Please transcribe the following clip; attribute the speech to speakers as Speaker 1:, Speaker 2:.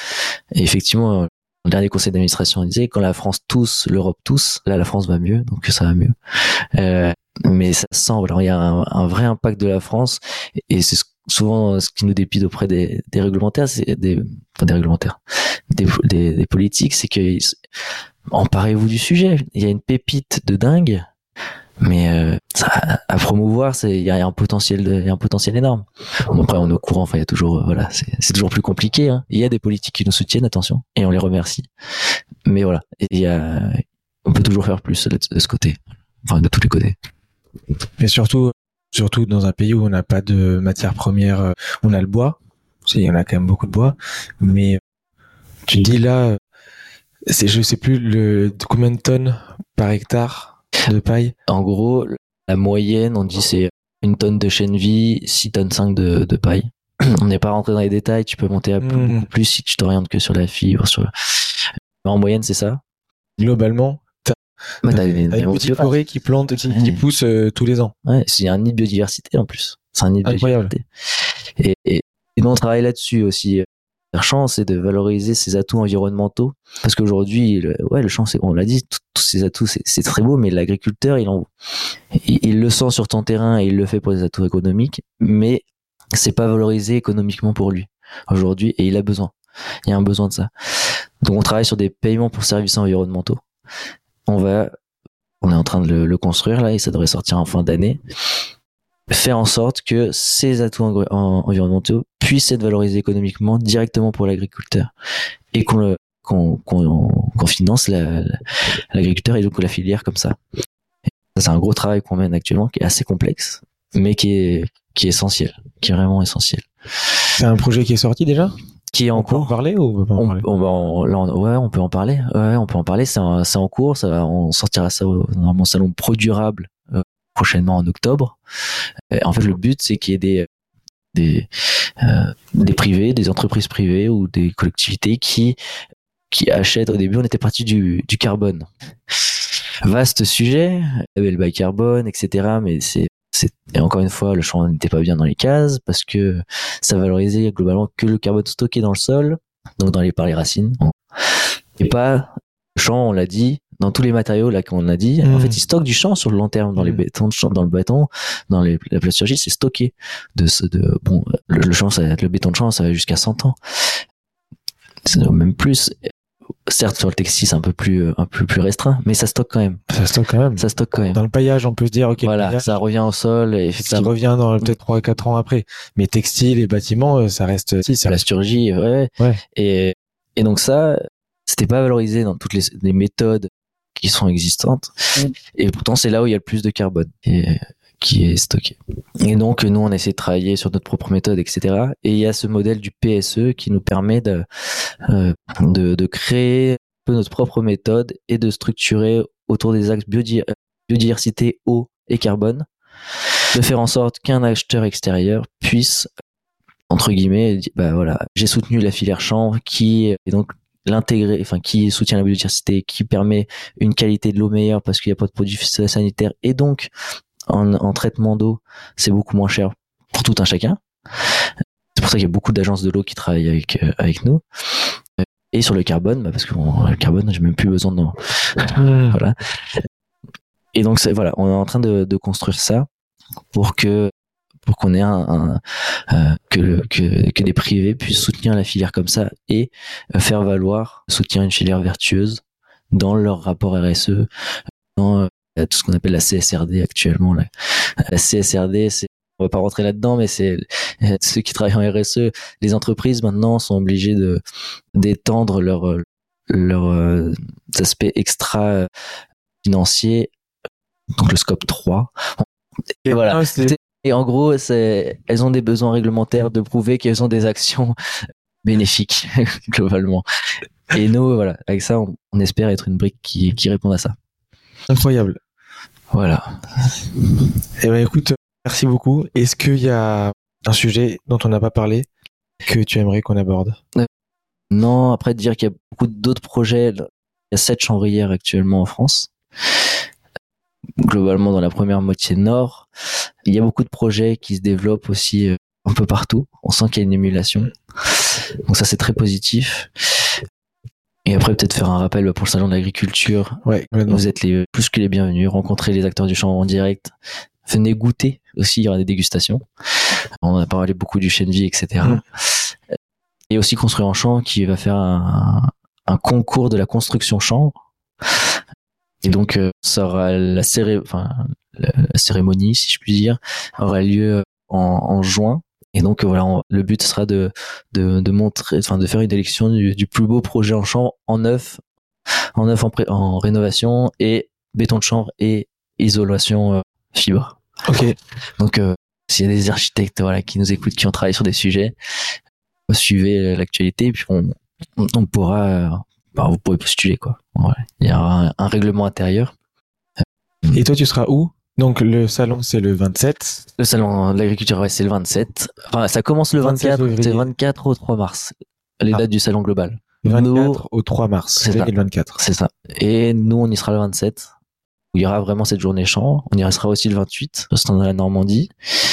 Speaker 1: Et effectivement, le dernier conseil d'administration disait quand la France tousse, l'Europe tousse, là la France va mieux, donc ça va mieux. Euh, mais ça semble, alors il y a un, vrai impact de la France et c'est ce- souvent ce qui nous dépite auprès des, des réglementaires, c'est des, enfin des réglementaires, des, des, des politiques, c'est que emparez-vous du sujet. Il y a une pépite de dingue, mais euh, ça, à promouvoir, c'est il y a un potentiel, de, il y a un potentiel énorme. Bon, après, on est au courant. Enfin, il y a toujours, euh, voilà, c'est c'est toujours plus compliqué. Hein. Il y a des politiques qui nous soutiennent, attention, et on les remercie. Mais voilà, il y a, on peut toujours faire plus de, de ce côté, enfin de tous les côtés.
Speaker 2: Mais surtout, surtout dans un pays où on n'a pas de matière première, euh, on a le bois. Tu sais, Il y en a quand même beaucoup de bois, mais tu dis là, c'est je sais plus le combien de tonnes par hectare de paille.
Speaker 1: En gros, la moyenne, on dit c'est une tonne de chêne vie, 6 tonnes 5 de, de paille. On n'est pas rentré dans les détails, tu peux monter à plus, plus si tu t'orientes que sur la fibre. Sur... Mais en moyenne, c'est ça.
Speaker 2: Globalement, t'as
Speaker 1: Bah, t'as
Speaker 2: une petite forêt qui plante, qui, qui
Speaker 1: Ouais.
Speaker 2: pousse euh, tous les ans.
Speaker 1: Ouais, c'est un nid de biodiversité en plus. C'est un nid de
Speaker 2: Incroyable.
Speaker 1: biodiversité. Et, et, et nous, on travaille là-dessus aussi. Faire champ, c'est de valoriser ses atouts environnementaux. Parce qu'aujourd'hui, le, ouais, le champ, c'est, on l'a dit, tous ces atouts, c'est, très beau, mais l'agriculteur, il, en, il, le sent sur ton terrain et il le fait pour des atouts économiques, mais c'est pas valorisé économiquement pour lui aujourd'hui et il a besoin. Il y a un besoin de ça. Donc, on travaille sur des paiements pour services environnementaux. On va, on est en train de le, le construire là et ça devrait sortir en fin d'année faire en sorte que ces atouts environnementaux puissent être valorisés économiquement directement pour l'agriculteur et qu'on le qu'on qu'on qu'on finance la- la- l'agriculteur et donc la filière comme ça. Ça, c'est un gros travail qu'on mène actuellement qui est assez complexe mais qui est qui est essentiel, qui est vraiment essentiel,
Speaker 2: C'est un projet qui est sorti déjà?
Speaker 1: Qui est en
Speaker 2: On peut en
Speaker 1: cours.
Speaker 2: parler ou on peut pas en
Speaker 1: On,
Speaker 2: parler?
Speaker 1: on en- là, on- ouais, on peut en parler. Ouais, on peut en parler. C'est en, cours. Ça on sortira ça au, dans mon salon Pro Durable euh, prochainement en octobre. Et en fait, le but, c'est qu'il y ait des des euh, des privés, des entreprises privées ou des collectivités qui qui achètent. Au début, on était parti du du carbone. Vaste sujet, label by carbone, etc. Mais c'est et encore une fois, le champ n'était pas bien dans les cases parce que ça valorisait globalement que le carbone stocké dans le sol, donc dans les par les racines, et pas le champ, on l'a dit, dans tous les matériaux là qu'on a dit. En fait, ils stockent du champ sur le long terme dans les
Speaker 2: Mhm.
Speaker 1: bétons, dans le béton, dans les, la plasturgie, c'est stocké. De, ce- de bon, le, le champ, ça, le béton de champ, ça va jusqu'à 100 ans, même plus. Certes, sur le textile, c'est un peu plus, un peu plus restreint, mais ça stocke quand même.
Speaker 2: Ça stocke quand même.
Speaker 1: Ça stocke quand même.
Speaker 2: Dans le paillage, on peut se dire, ok,
Speaker 1: voilà,
Speaker 2: paillage,
Speaker 1: ça revient au sol et
Speaker 2: ça revient dans peut-être 3 4 ans après. Mais textile et bâtiment, euh, ça reste si ça
Speaker 1: plasturgie, ouais.
Speaker 2: Ouais.
Speaker 1: Et, et donc ça, c'était pas valorisé dans toutes les, les méthodes qui sont existantes. Et pourtant, c'est là où il y a le plus de carbone et, qui est stocké. Et donc, nous, on essaie de travailler sur notre propre méthode, etc. Et il y a ce modèle du PSE qui nous permet de, euh, de, de créer un peu notre propre méthode et de structurer autour des axes biodi- biodiversité, eau et carbone, de faire en sorte qu'un acheteur extérieur puisse entre guillemets, bah voilà, j'ai soutenu la filière champ qui est donc l'intégrer, enfin qui soutient la biodiversité, qui permet une qualité de l'eau meilleure parce qu'il n'y a pas de produits sanitaires et donc en, en traitement d'eau, c'est beaucoup moins cher pour tout un chacun. C'est pour ça qu'il y a beaucoup d'agences de l'eau qui travaillent avec euh, avec nous. Et sur le carbone, bah parce que bon, le carbone, j'ai même plus besoin de voilà. Et donc c'est voilà, on est en train de, de construire ça pour que pour qu'on ait un, un euh, que, que que des privés puissent soutenir la filière comme ça et euh, faire valoir soutenir une filière vertueuse dans leur rapport RSE dans euh, tout ce qu'on appelle la CSRD actuellement là. la CSRD c'est on va pas rentrer là-dedans mais c'est ceux qui travaillent en RSE les entreprises maintenant sont obligées de d'étendre leur euh, leur euh, aspect extra euh, financier donc le scope 3 et voilà
Speaker 2: Ah,
Speaker 1: et en gros, c'est, elles ont des besoins réglementaires de prouver qu'elles ont des actions bénéfiques, globalement. Et nous, voilà, avec ça, on, on espère être une brique qui, qui répond à ça.
Speaker 2: incroyable.
Speaker 1: Voilà.
Speaker 2: Eh ben écoute, merci beaucoup. Est-ce qu'il y a un sujet dont on n'a pas parlé que tu aimerais qu'on aborde?
Speaker 1: Non, après dire qu'il y a beaucoup d'autres projets. Il y a sept chambrières actuellement en France. Globalement, dans la première moitié nord. Il y a beaucoup de projets qui se développent aussi euh, un peu partout. On sent qu'il y a une émulation. Donc ça, c'est très positif. Et après, peut-être faire un rappel pour le salon de l'agriculture.
Speaker 2: Ouais.
Speaker 1: Vous êtes les plus que les bienvenus. Rencontrez les acteurs du champ en direct. Venez goûter aussi. Il y aura des dégustations. On a parlé beaucoup du chêne vie, etc.
Speaker 2: Mm.
Speaker 1: Et aussi construire en champ qui va faire un, un concours de la construction champ. Et donc, euh, ça aura la, céré- enfin, la, cérémonie, si je puis dire, aura lieu en, en juin. Et donc, euh, voilà, on- le but sera de, de, de montrer, enfin, de faire une élection du, du plus beau projet en champ en neuf, en neuf en, pré- en rénovation et béton de chanvre et isolation euh, fibre.
Speaker 2: Ok.
Speaker 1: Donc, euh, s'il y a des architectes voilà, qui nous écoutent, qui ont travaillé sur des sujets, euh, suivez euh, l'actualité et puis on, on, on pourra, euh, bah, vous pourrez postuler quoi. Voilà. Il y aura un, un règlement intérieur.
Speaker 2: Et toi, tu seras où? Donc le salon, c'est le 27.
Speaker 1: Le salon de l'agriculture, ouais, c'est le 27. Enfin, ça commence le
Speaker 2: 27
Speaker 1: 24,
Speaker 2: février.
Speaker 1: c'est 24 au 3 mars. Les
Speaker 2: Ah.
Speaker 1: dates du salon global.
Speaker 2: 24 au 3 mars 2024.
Speaker 1: C'est ça. Et nous, on y sera le 27 où il y aura vraiment cette journée champ. On y restera aussi le 28 au stand de la Normandie.